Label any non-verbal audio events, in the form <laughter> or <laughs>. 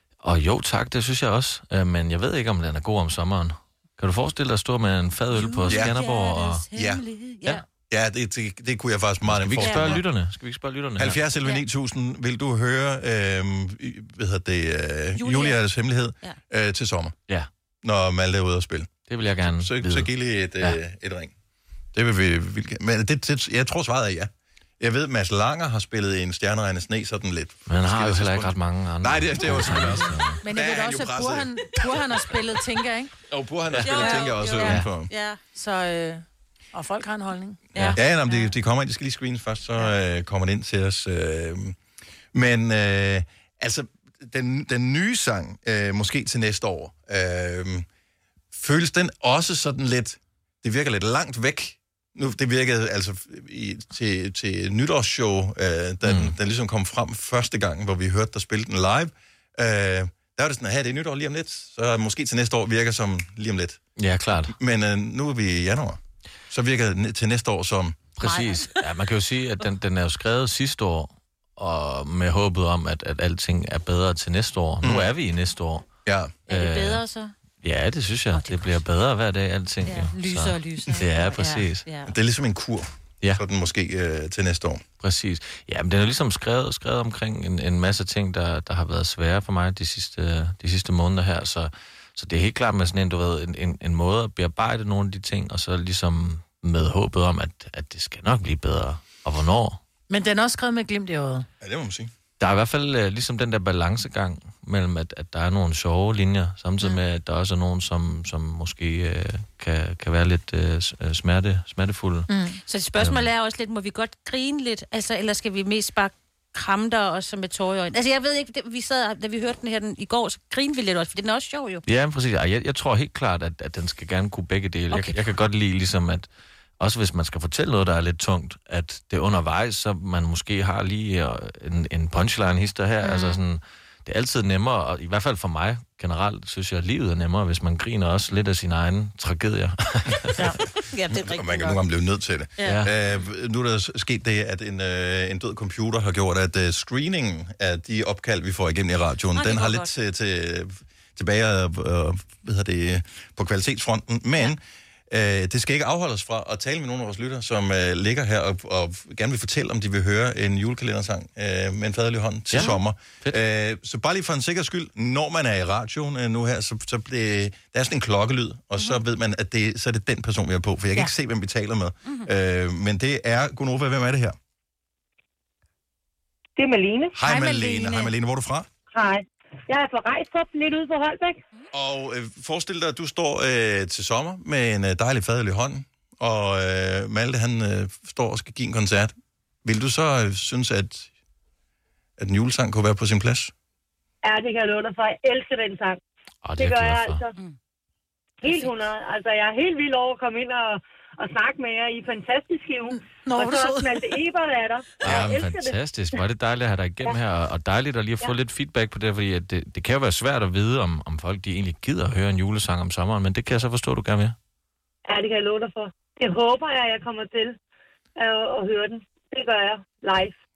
Og jo tak, det synes jeg også, øh, men jeg ved ikke, om den er god om sommeren. Kan du forestille dig at stå med en fadøl på Skanderborg? Og... Ja. Ja. Ja, det, det, det kunne jeg faktisk meget Skal vi ikke nemt forestille spørge mig. lytterne? Skal vi ikke spørge lytterne her? 70 11 9000, vil du høre øh, hvad hedder det, øh, Julia. Julias hemmelighed ja. øh, til sommer? Ja. Når Malte er ude at spille. Det vil jeg gerne Så, så vide. giv lige et, Ja. ja. øh, et ring. Det vil vi vildt gerne. Men det, det, jeg tror svaret er ja. Jeg ved, Mads Langer har spillet en stjerneregne sne sådan lidt. Men han har jo heller ikke ret mange andre. Nej, det, det er jo <laughs> sådan også. Men jeg Der ved er da han også, at jo presset. Burhan, Burhan har spillet Tænker, ikke? Og Burhan har spillet Tinker også udenfor. Ja, så... Øh, og folk har en holdning. Ja, ja jamen, de, de kommer ind. De skal lige screens først, så øh, kommer det ind til os. Øh. Men øh, altså, den, den nye sang, øh, måske til næste år, øh, føles den også sådan lidt... Det virker lidt langt væk. Nu, det virkede altså i, til, til nytårsshow, øh, da den, mm. den ligesom kom frem første gang, hvor vi hørte dig spille den live. Øh, der var det sådan, at hey, det er nytår lige om lidt, så måske til næste år virker som lige om lidt. Ja, klart. Men øh, nu er vi i januar. Så virker det til næste år som... Præcis. <laughs> Ja, man kan jo sige, at den, den er jo skrevet sidste år, og med håbet om, at, at alting er bedre til næste år. Mm. Nu er vi i næste år. Øh, Ja. Er det bedre så? Ja, det synes jeg. det, bliver bedre hver dag, alting. Ja, jo. lysere Så- og lysere. Ja, præcis. Ja, ja. Det er ligesom en kur, ja. så den måske øh, til næste år. Præcis. Ja, men den er ligesom skrevet, skrevet omkring en, en masse ting, der, der har været svære for mig de sidste, de sidste måneder her, så, så det er helt klart med sådan en, du ved, en, en, en måde at bearbejde nogle af de ting, og så ligesom med håbet om, at, at det skal nok blive bedre. Og hvornår? Men den er også skrevet med et glimt i øjet. Ja, det må man sige. Der er i hvert fald øh, ligesom den der balancegang mellem, at, at der er nogle sjove linjer, samtidig med, at der også er nogen, som, som måske øh, kan, kan være lidt øh, s- øh, smerte, smertefulde. Mm. Så spørgsmålet er også lidt, må vi godt grine lidt? Altså, eller skal vi mest bare kramme dig også med tårer i øjnene? Altså, jeg ved ikke, det, vi sad, da vi hørte den her den, i går, så grinede vi lidt også, for den er også sjov jo. Ja, men præcis. Ej, Jeg, jeg tror helt klart, at, at den skal gerne kunne begge dele. Okay. Jeg, jeg kan godt lide ligesom, at også hvis man skal fortælle noget, der er lidt tungt, at det er undervejs, så man måske har lige øh, en, en punchline-hister her. Mm. Altså sådan, det er altid nemmere, og i hvert fald for mig generelt, synes jeg, at livet er nemmere, hvis man griner også lidt af sine egne tragedier. <laughs> <laughs> ja, det er Og man kan nogle gange blive nødt til det. Ja. Øh, nu er der s- sket det, at en, øh, en død computer har gjort, at øh, screeningen af de opkald, vi får igennem i radioen, Nå, det den går har godt. lidt til, til, tilbage øh, hvad hedder det, øh, på kvalitetsfronten. Men ja. øh, det skal ikke afholde os fra at tale med nogle af vores lytter, som øh, ligger her og, og gerne vil fortælle, om de vil høre en julekalendersang øh, med en faderlig hånd til Ja. ja. sommer. Øh, så bare lige for en sikker skyld, når man er i radioen øh, nu her, så, så det, der er sådan en klokkelyd, og mm-hmm. så ved man, at det, så er det den person, vi er på, for Ja. jeg kan ja. ikke se, hvem vi taler med. Mm-hmm. Øh, men det er, Gunova, hvem er det her? Det er Malene. Hej Malene. Hej Malene, hvor er du fra? Hej. Jeg er fra Rejstrup, lidt ude på Holbæk. Og øh, forestil dig, at du står øh, til sommer med en øh, dejlig fadelig hånd, og øh, Malte, han øh, står og skal give en koncert. Vil du så øh, synes, at, at en julesang kunne være på sin plads? Ja, det kan jeg love dig for. Jeg elsker den sang. Åh, det er det jeg gør glad jeg for. altså. Mm. Helt 100. Altså, jeg er helt vild over at komme ind og, og snakke med jer. I er fantastiske jo. Nå, og hvor så sød. også Malte Ebert er der. Ja, jeg men elsker fantastisk. Var det dejligt at have dig igennem her, og- og dejligt at lige at få Ja. lidt feedback på det, fordi at det, det kan jo være svært at vide, om, om folk de egentlig gider at høre en julesang om sommeren, men det kan jeg så forstå, du gerne vil. det. Ja, det kan jeg love dig for. Det håber jeg, jeg kommer til øh, at høre den. Det gør jeg live.